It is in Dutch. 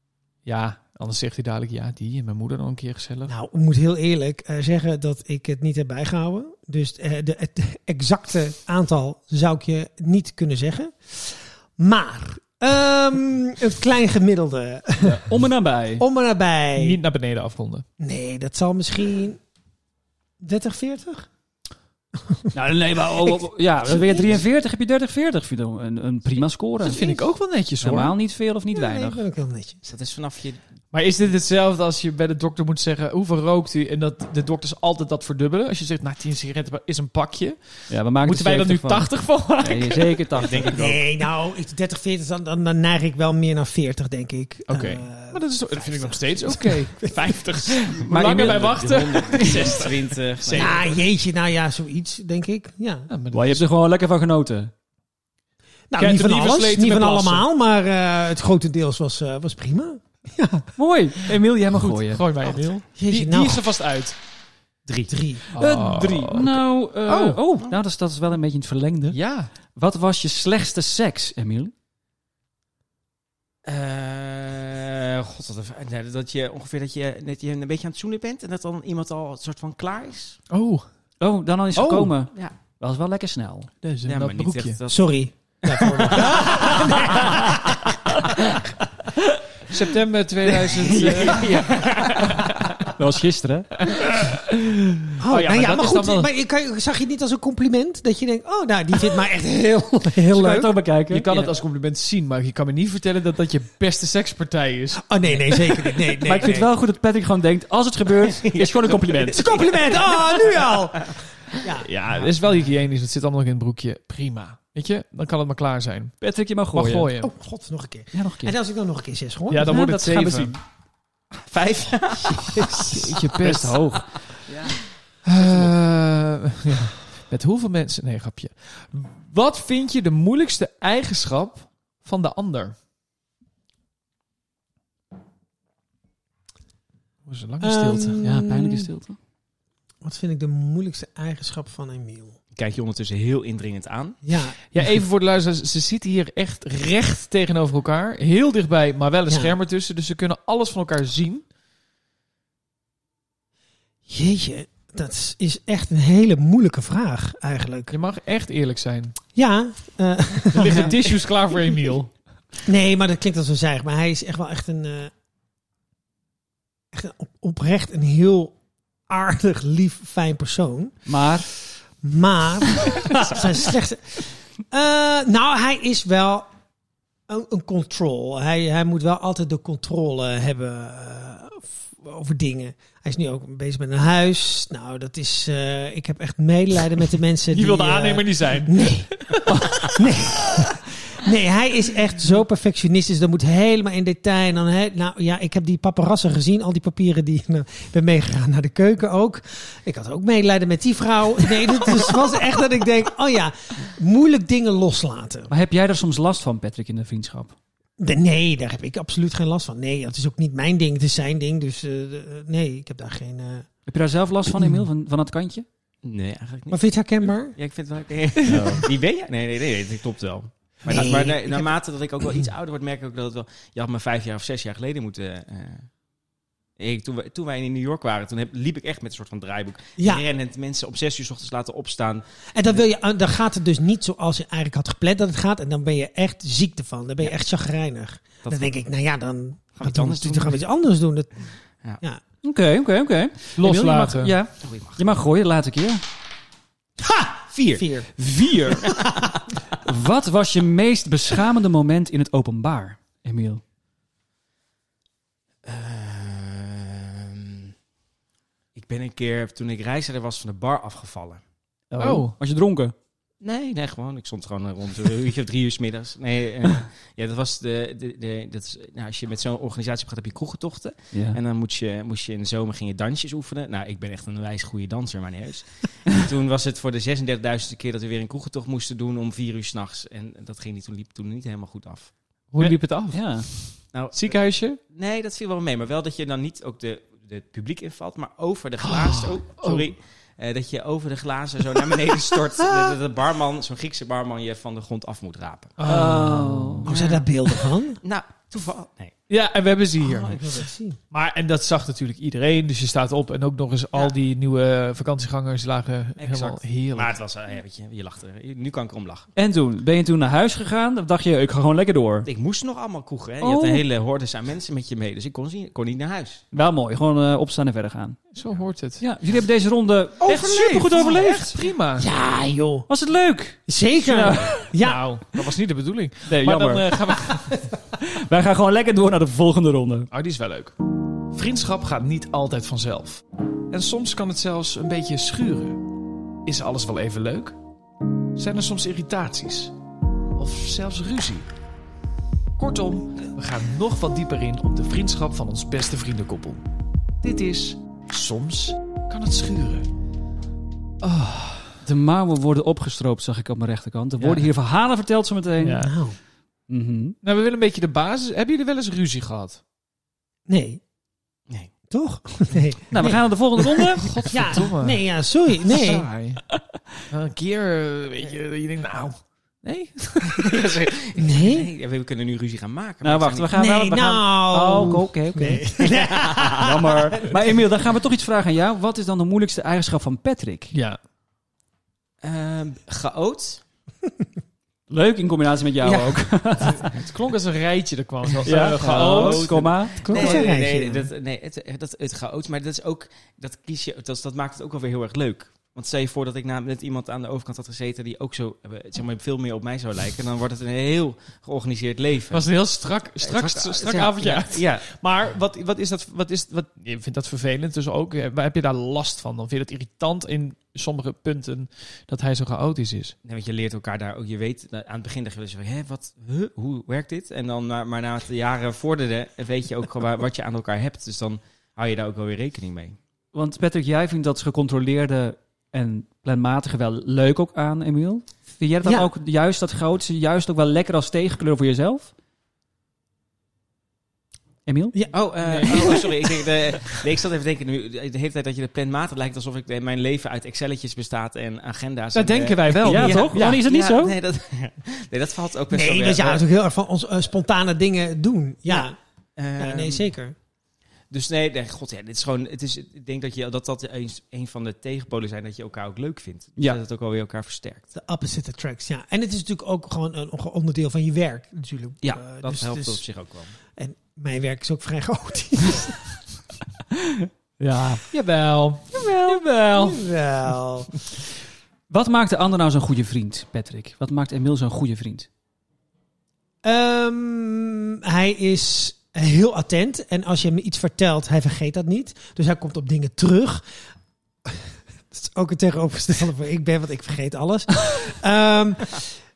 Ja, anders zegt hij dadelijk ja, die en mijn moeder nog een keer gezellig. Nou, ik moet heel eerlijk eh, zeggen dat ik het niet heb bijgehouden. Dus eh, de, het exacte aantal zou ik je niet kunnen zeggen. Maar ehm, een klein gemiddelde. Om en nabij. Om en nabij. Niet naar beneden Oh, afronden. Nee, dat zal misschien 30, 40? Nou, nee, maar oh, oh, oh, ja, weer 43 heb je 30, 40. Vind ik een, een prima score. Dat vind ik ook wel netjes hoor. Normaal niet veel of niet Ja, Nee, weinig. ik ben ook heel netjes. Dus dat is vanaf je... Maar is dit hetzelfde als je bij de dokter moet zeggen hoeveel rookt u? En dat de dokters altijd dat verdubbelen. Als je zegt, nou 10 sigaretten per- is een pakje. Ja, we maken Moeten wij er dat nu 70 van. 80 van maken? Nee, zeker 80. denk ik Nee, nou, ik- 30, 40, dan, dan, dan neig ik wel meer naar 40, denk ik. Oké. Eh, Maar dat, is, toch- dat vind ik nog steeds oké. 50. Maar Maar langer bij inmiddels- wachten. 26. ja, jeetje, nou ja, zoiets, denk ik. Ja. Ja, maar dat Maar je hebt er gewoon lekker van genoten. Nou, Jij hebt niet van hem niet alles, versleten niet van met plassen. allemaal, maar eh, het grotendeels was, eh, was prima. Mooi. Emiel, jij mag gooien. Gooi mij een mail. Die, Jeetje, die nou. is er vast uit. Drie. Drie. Eh, drie. Nou, eh, Oh. oh. nou dat, is, dat is wel een beetje in het verlengde. Ja. Wat was je slechtste seks, Emiel? Eh, God, wat een- nee, dat je ongeveer dat je, net je een beetje aan het zoenen bent en dat dan iemand al een soort van klaar is. Oh, Oh, dan al is Oh. gekomen. Ja. Dat was wel lekker snel. Dus dat is een ja, nat broekje. echt dat- Sorry. September 2000. eh, Dat was gisteren. Oh, maar nou ja, dat is maar goed, dan wel- maar je kan, zag je het niet als een compliment? Dat je denkt, oh, nou, die vindt mij echt heel, heel Heel leuk. leuk. het ook bekijken. Je kan het als compliment zien, maar je kan me niet vertellen dat dat je beste sekspartij is. Oh, nee, nee, zeker niet. Nee, nee, maar ik vind het wel goed dat Patrick gewoon denkt, als het gebeurt, is het gewoon een compliment. Het is een compliment. Oh, nu al. Ja. Ja, het is wel hygiënisch. Het zit allemaal nog in het broekje. Prima. Weet je, dan kan het maar klaar zijn. Patrick, je mag Mag gooien. gooien. Oh, god, nog een keer. Ja, nog een keer. En als ik dan nog een keer zes hoor. ja, dan Ja, wordt dat het gaan we zeven. Vijf. Jeetje, Best pest. hoog. Eh, ja. Met hoeveel mensen... Nee, grapje. Wat vind je de moeilijkste eigenschap van de ander? Hoe is een lange Eh. stilte? Ehm, Ja, pijnlijke stilte. Wat vind ik de moeilijkste eigenschap van Emiel? Kijk je ondertussen heel indringend aan. Ja, Ja, even voor de luisteraars. Ze zitten hier echt recht tegenover elkaar. Heel dichtbij, maar wel een Ja. scherm ertussen. Dus ze kunnen alles van elkaar zien. jeetje. Dat is- is echt een hele moeilijke vraag eigenlijk. Je mag echt eerlijk zijn. Ja, eh, Er liggen tissues klaar voor Emiel. nee, maar dat klinkt als een zeig. Maar hij is echt wel echt een... eh, echt een op- oprecht een heel aardig, lief, fijn persoon. Maar, Maar zijn slechte. Eh, nou, hij is wel een, een control. Hij, hij moet wel altijd de controle hebben eh, f- over dingen. Hij is nu ook bezig met een huis. Nou, dat is. eh, ik heb echt medelijden met de mensen die. Je wil de eh, aannemer niet zijn. Nee. Oh, nee. Nee, hij is echt zo perfectionistisch. Dat moet helemaal in detail. En dan, hè, nou ja, ik heb die paparazzen gezien. Al die papieren die nou, ik ben meegegaan naar de keuken ook. Ik had ook medelijden met die vrouw. Nee, het was echt dat ik denk, oh ja, moeilijk dingen loslaten. maar heb jij er soms last van, Patrick, in de vriendschap? De- Nee, daar heb ik absoluut geen last van. Nee, dat is ook niet mijn ding. Het is zijn ding. Dus eh, de- nee, ik heb daar geen... eh, Heb je daar zelf last van, Emiel, van, van dat kantje? Nee, eigenlijk niet. Maar vind je het herkenbaar? Ja, ik vind het wel... Nee. Wie ben je? Nee, nee, nee, nee, dat klopt wel. Maar, Nee, na- maar nee, ik heb- naarmate dat ik ook wel iets ouder word, merk ik ook dat het wel... Je had me vijf jaar of zes jaar geleden moeten... eh, ik, toen, we- toen wij in New York waren, toen heb, liep ik echt met een soort van draaiboek. Ja. Rennend mensen om zes uur 's ochtends laten opstaan. En dan, wil je, dan gaat het dus niet zoals je eigenlijk had gepland dat het gaat. En dan ben je echt ziek ervan. Dan ben je echt chagrijnig. dan denk ik, nou ja, dan gaan we iets anders doen. Dan gaan we iets anders doen. Dat, ja. Ja. Oké, oké, oké. Emiel, je mag- Loslaten. Ja, Oh, je mag- je mag gooien, laat ik keer. Vier. Vier. Vier. Wat was je meest beschamende moment in het openbaar, Emiel? Ehm, ik ben een keer, toen ik reisleider was, van de bar afgevallen. Oh. Was je dronken? Nee, nee, gewoon. Ik stond gewoon rond een uurtje of drie uur 's middags. Nee, eh, ja, dat was de, de, de dat is, nou, als je met zo'n organisatie op gaat, heb je kroegentochten. Ja. En dan moest je, moest je in de zomer ging je dansjes oefenen. Nou, ik ben echt een wijs goede danser, maar niet heus. En toen was het voor de 36.000ste keer dat we weer een kroegentocht moesten doen om vier uur s'nachts. En dat ging niet, toen liep toen niet helemaal goed af. Hoe liep het af? Ja. Nou, Ziekenhuisje? nee, dat viel wel mee. Maar wel dat je dan niet ook de, de het publiek invalt, maar over de glazen. Oh, sorry. Eh, dat je over de glazen zo naar beneden stort. Dat dat de barman, zo'n Griekse barman, je van de grond af moet rapen. Oh. Hoe zijn daar beelden van? Nou, toeval. Nee. Ja, en we hebben ze hier. Oh, ik wil dat zien. Maar, en dat zag natuurlijk iedereen. Dus je staat op en ook nog eens al die nieuwe vakantiegangers lagen helemaal heerlijk. Maar het was, eh, ja, weet je, je lacht er. Nu kan ik erom lachen. En toen, ben je toen naar huis gegaan? Of dacht je, ik ga gewoon lekker door? Ik moest nog allemaal kroegen. Hè. Je Oh. had een hele hordes aan mensen met je mee. Dus ik kon, zien, kon niet naar huis. Wel mooi, gewoon eh, opstaan en verder gaan. Zo hoort het. Ja, Oh, jullie hebben deze ronde echt supergoed overleefd. Echt prima. Ja, joh. Was het leuk? Zeker. Ja. Nou, dat was niet de bedoeling. Nee, maar jammer. dan eh, gaan we... Wij gaan gewoon lekker door naar de volgende ronde. Oh, die is wel leuk. Vriendschap gaat niet altijd vanzelf. En soms kan het zelfs een beetje schuren. Is alles wel even leuk? Zijn er soms irritaties? Of zelfs ruzie? Kortom, we gaan nog wat dieper in op de vriendschap van ons beste vriendenkoppel. Dit is Soms kan het schuren. De mouwen worden opgestroopt, zag ik op mijn rechterkant. Er worden Ja. hier verhalen verteld zo meteen. Ja. Nou, Mhm. Nou, we willen een beetje de basis. Hebben jullie wel eens ruzie gehad? nee. Nee. Toch? Nee. Nou, we gaan naar de volgende ronde. Ja, nee, ja, sorry. Nee. Saai. Een keer, eh, weet je, dat je denkt, nou... Nee? Nee. nee we kunnen nu ruzie gaan maken. maar nou, ik wacht, zou we niet- gaan... we Nee, gaan- we gaan- nou. Oh, oké, oké. oké. Nee. Jammer. Maar Emiel, dan gaan we toch iets vragen aan jou. Wat is dan de moeilijkste eigenschap van Patrick? Ja. Ehm, chaot. Leuk in combinatie met jou Ja. ook. Het klonk als een rijtje, er kwam eh, zo. Ja, chaos, komma. Klopt nee, een nee, rijtje. nee, dat, nee het, eh, dat, het chaot. Maar dat is ook, dat kies je, dat, is- dat maakt het ook alweer heel erg leuk. Want stel je voor dat ik na, met iemand aan de overkant had gezeten die ook zo, eh, zeg maar, veel meer op mij zou lijken. Dan wordt het een heel georganiseerd leven. Het was een heel strak, Het strak, was- strak ja, avondje ja, uit. Ja, Maar wat, wat is dat? Wat is, wat, je vindt dat vervelend dus ook. eh, Maar heb je daar last van? Dan vind je het irritant in sommige punten dat hij zo chaotisch is. Nee, want je leert elkaar daar ook. Je weet, eh, aan het begin dacht je wel eens van, hè, wat, huh, hoe werkt dit? En dan, maar, maar na de jaren vorderde, weet je ook gewoon waar- wat je aan elkaar hebt. Dus dan hou je daar ook wel weer rekening mee. Want Patrick, jij vindt dat gecontroleerde en planmatige wel leuk ook aan, Emiel. Vind jij dat Ja. ook juist dat grootste, juist ook wel lekker als tegenkleur voor jezelf? Emiel? Oh, eh, oh, sorry. Ik, denk, eh, nee, ik zat even te denken nu. De hele tijd dat je de planmatig lijkt alsof ik, eh, mijn leven uit Excelletjes bestaat en agenda's. Dat en, eh, denken wij wel. Ja, toch? ja. Dan is het niet Ja, zo? Nee dat, nee, dat valt ook best wel Nee, weer. we zijn natuurlijk heel erg van ons eh, spontane dingen doen. Ja. Eh, Ja, nee, zeker. Dus nee, nee, god, ja, dit is gewoon. Het is, ik denk dat je, dat, dat eens een van de tegenpolen zijn dat je elkaar ook leuk vindt. Ja. Dat het ook alweer elkaar versterkt. De opposite attracts, ja. En het is natuurlijk ook gewoon een on- onderdeel van je werk, natuurlijk. Ja, Eh, dat dus- helpt dus- op zich ook wel. En mijn werk is ook vrij chaotisch. Ja. Jawel. Jawel. Wel. Wat maakt de ander nou zo'n goede vriend, Patrick? Wat maakt Emiel zo'n goede vriend? Ehm, hij is heel attent. En als je hem iets vertelt, hij vergeet dat niet. Dus hij komt op dingen terug. dat is ook het tegenovergestelde van ik ben, want ik vergeet alles. Ehm,